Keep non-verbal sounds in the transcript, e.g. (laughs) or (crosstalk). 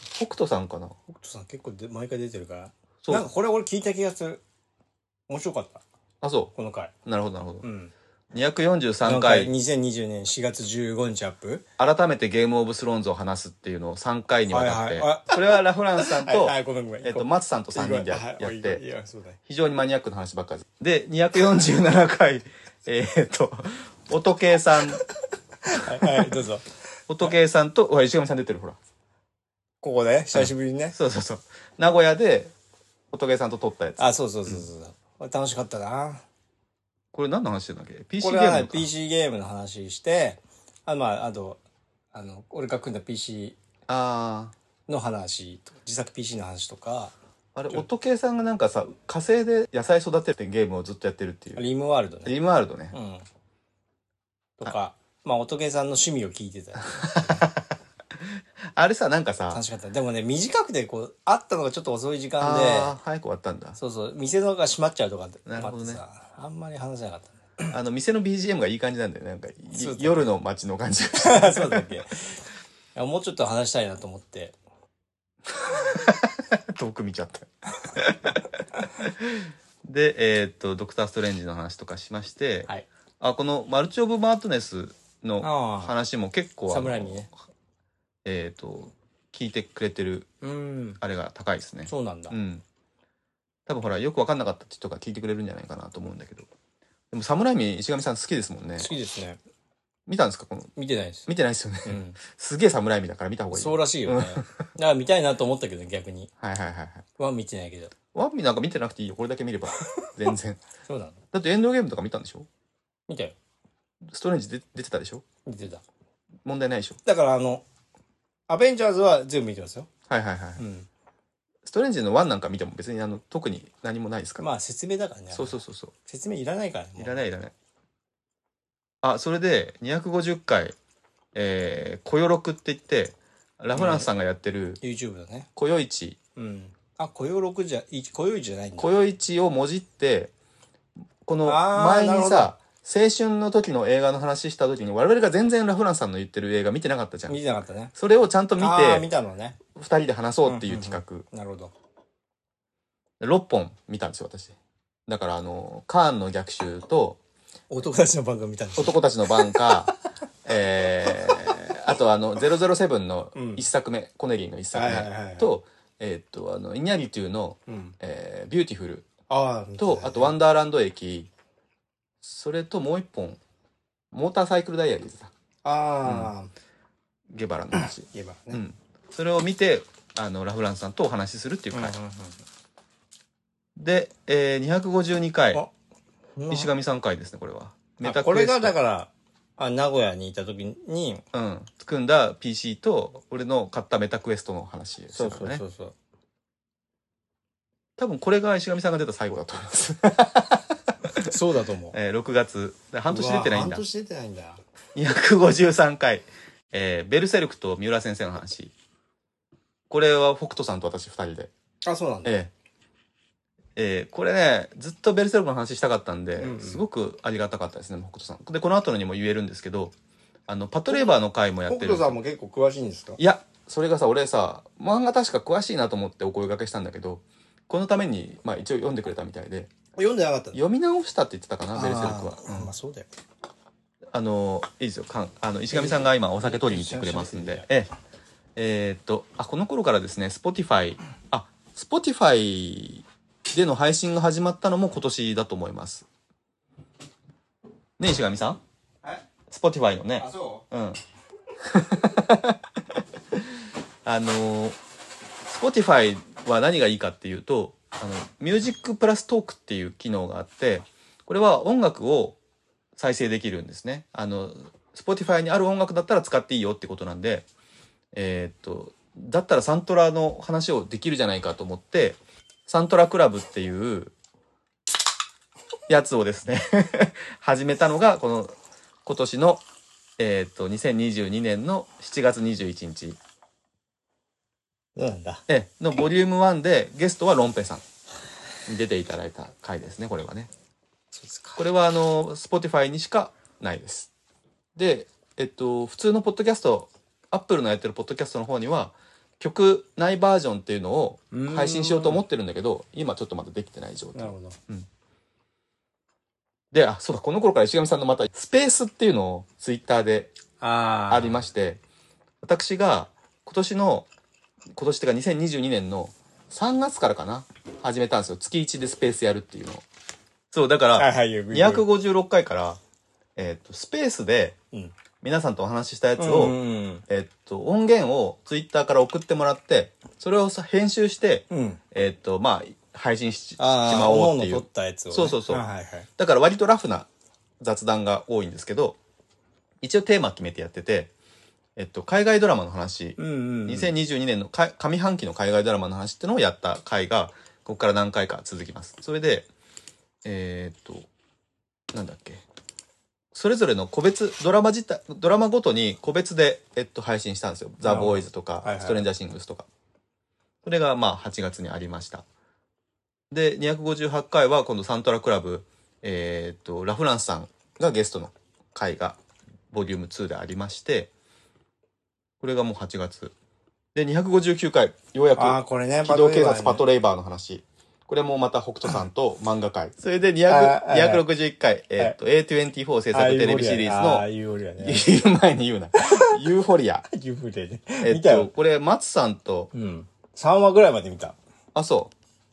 北斗さんかな。北斗さん結構で毎回出てるから。そなんかう。これ俺聞いた気がする。面白かった。あ、そこの回。う。なるほど、なるほどう。ん。 243なんか回2020年4月15日アップ改めてゲームオブスローンズを話すっていうのを3回にわたっはいてはいそれはラフランスさんはいとはい、ごめんごめん。えっとごめん松さんと3人でやはいやっいいよいいてよそうだよ非常にマニアックな話ばっかりですで247回 (laughs) えーっと音系さん (laughs) はいはい、どうぞ。 (laughs) 音系さんとほら石上さん出てるほらここね、久しぶりにね。そうそうそう名古屋で音系さんと撮ったやつあ、そうそうそうそうそう。これ楽しかったな。これ何の話してんだっけ PC こゲれームはのか PC ゲームの話して、あ、まあ、あと、あの、俺が組んだ PC あの話とか、自作 PC の話とか、あ。あれ、音系さんがなんかさ、火星で野菜育てるってゲームをずっとやってるっていう。リムワールドね。リムワールドねう。ん。とか、まあ、音ゲーさんの趣味を聞い (laughs) てた。あれさ、なんかさ楽、しかった。でもね、短くて、こう、会ったのがちょっと遅い時間で、あー早く終わったんだ。そうそう、店のが閉まっちゃうとかってなるほどねあってさあんまり話せなかっあの、店の BGM がいい感じなんだよね。なんか、いそうだね夜の街の感じが (laughs) してた、ね。そう (laughs) だっけいやもうちょっと話したいなと思って。遠く見ちゃった。 (laughs) で、えーっと、ドクター・ストレンジの話とかしまして、はい。あ、このマルチ・オブ・マートネスのあ話も結構、あの侍にね。えーっと、聞いてくれてるあ。うん。あれが高いですね。そうなんだう。ん。多分ほら、よくわかんなかったって人が聞いてくれるんじゃないかなと思うんだけど。でも、侍見石上さん好きですもんね好。きですね。見たんですかこの、見てないです。見てないですよね。うん。すげえ侍見だから見た方がいい。そうらしいよ (laughs) ね。だから見たいなと思ったけど、逆に。はいはいはいはい。は見てないけど。ワンミなんか見てなくていいよ。これだけ見れば。全 (laughs) 然。そうなのだってエンドゲームとか見たんでしょ見たよ。ストレンジで出てたでしょ見てた。問題ないでしょだから、あの、アベンジャーズは全部見てますよ。はいはいはい。うん。ストレンジの1なんか見ても別にあの特に何もないですから。まあ、説明だからね。そうそうそうそ説明いらないからね。う。いらい。ないいらない。あ、それで250回、えー、コヨロクって言って、ラフランスさんがやってる、 YouTube だね。コヨイチ、うん。あ、雇用6じゃ、い雇用じゃないんだ。コヨイチをもじって、このあー前なるにほどさ、青春の時の映画の話した時に我々が全然ラフランスさんの言ってる映画見てなかったじゃ見ん。てなかったね。それをちゃんと見あー見て、たのね。二人で話そうっていう企画。なるほど。 6本見たんですよ、私。だから、あの、カーンの逆襲と、男たちの番組見たんですよ。男たちのバン (laughs) カー、えー、あとあの、007のうん一作目、コネリーの一作目と、はいはいはいはいえーっと、あの、イニャリトゥの、うん。えー、ビューティフルああ、と、あと、ワンダーランド駅、それともう一本、モーターサイクルダイアリーズだ。ああ、ゲバラの話。言えばうね。ん。それを見て、あの、ラフランスさんとお話しするっていううんうん回。うんで、えー、252回、あうん石上さん回ですね、これは。メタあクこエれストがだから、あ名古屋にいた時に、うん、組んだ PC と俺の買ったメタクエストの話ですそかうらねそうそうそう。多分これが石上さんが出た最後だと思います、そうだと思う。 (laughs) えー6月で半年出てないんだうわ半年出てないんだ。 253回、えーベルセルク」と三浦先生の話これは北斗さんと私2人であ、そうなんだ。えええーこれねずっとベルセルクの話したかったんで、うんうんすごくありがたかったですね北斗さんでこの後のにも言えるんですけどあのパトレーバーの回もやっ北てる斗さんも結構詳しいんですかいや、それがさ、俺さ、漫画確か詳しいなと思ってお声掛けしたんだけど、このために、まあ一応読んでくれたみたいで、読んでなかった読み直したって言ってたかな、あーベルセルクは。まあそうだよ。あの、いいですよ、かんあの石上さんが今お酒取りに来てくれますんで、えええーっと、あ、この頃からですね、Spotify、あ、Spotify での配信が始まったのも今年だと思います。ね、石上さんはい。 ?Spotify のね。そうん。 (laughs) あのー、Spotify は何がいいかっていうと、あの、ミュージックプラストークっていう機能があって、これは音楽を再生できるんですね。あの、Spotify にある音楽だったら使っていいよってことなんで、えーっと、だったらサントラの話をできるじゃないかと思って、サントラクラブっていうやつをですね、 (laughs) 始めたのが、この今年のえっ、と、2022年の7月21日、う。そうなんだ。えーのボリューム1でゲストはロンペさんに出ていただいた回ですね、これはね。そうですかこ。れはあの、Spotify にしかないです。で、えっと、普通のポッドキャスト、Apple のやってるポッドキャストの方には、曲ないバージョンっていうのを配信しようと思ってるんだけど、今ちょっとまだできてない状態なる。ほど。で、あ、そうだ、この頃から石上さんのまた、スペースっていうのを Twitter であありましして、私が今年の、今年っていうか2022年の3月からかな、始めたんですよ。月1でスペースやるっていうのを。そう、だかたはいら、はい、よくよく256回から、えっと、スペースでうん皆さんとお話ししたやつうんを、うんえっと、音源をツイッターから送ってもらって、それをさ編集して、うん。うん。えっと、まあ、配信ししあまあ、おおうのってのい撮っう。たやつをね。そうそうそうはいはいはい。だから割とラフな雑談が多いんですけど、一応テーマ決めてやってて、えっと、海外ドラマの話、うんうんうん。 2022年のか上半期の海外ドラマの話ってのをやった回が、ここから何回か続きます。それで、えーっと、なんだっけ。それぞれの個別、ドラマ自体、ドラマごとに個別で、えっと、配信したんですよ。ザ・ボーイズとか、はいはいストレンジャー・シングスとか。それが、まあ、8月にありました。で、258回は、今度、サントラクラブ、えーっと、ラ・フランスさんがゲストの回が、ボリューム2でありまして、これがもう8月。で、259回、ようやく、ああ、これね、機動警察パトレレイバーの話。これもまた北斗さんと漫画界。それであー200 261回、えーっと、A24 制イバー作ねテレビシリああ、ーユーフォリアね。ズの、言う前に (laughs) 言うな。ユーフォリア。ユーフォリアね。えっ見たと、よ。これ、松さんと、うん。3話ぐらいまで見た。あ、そ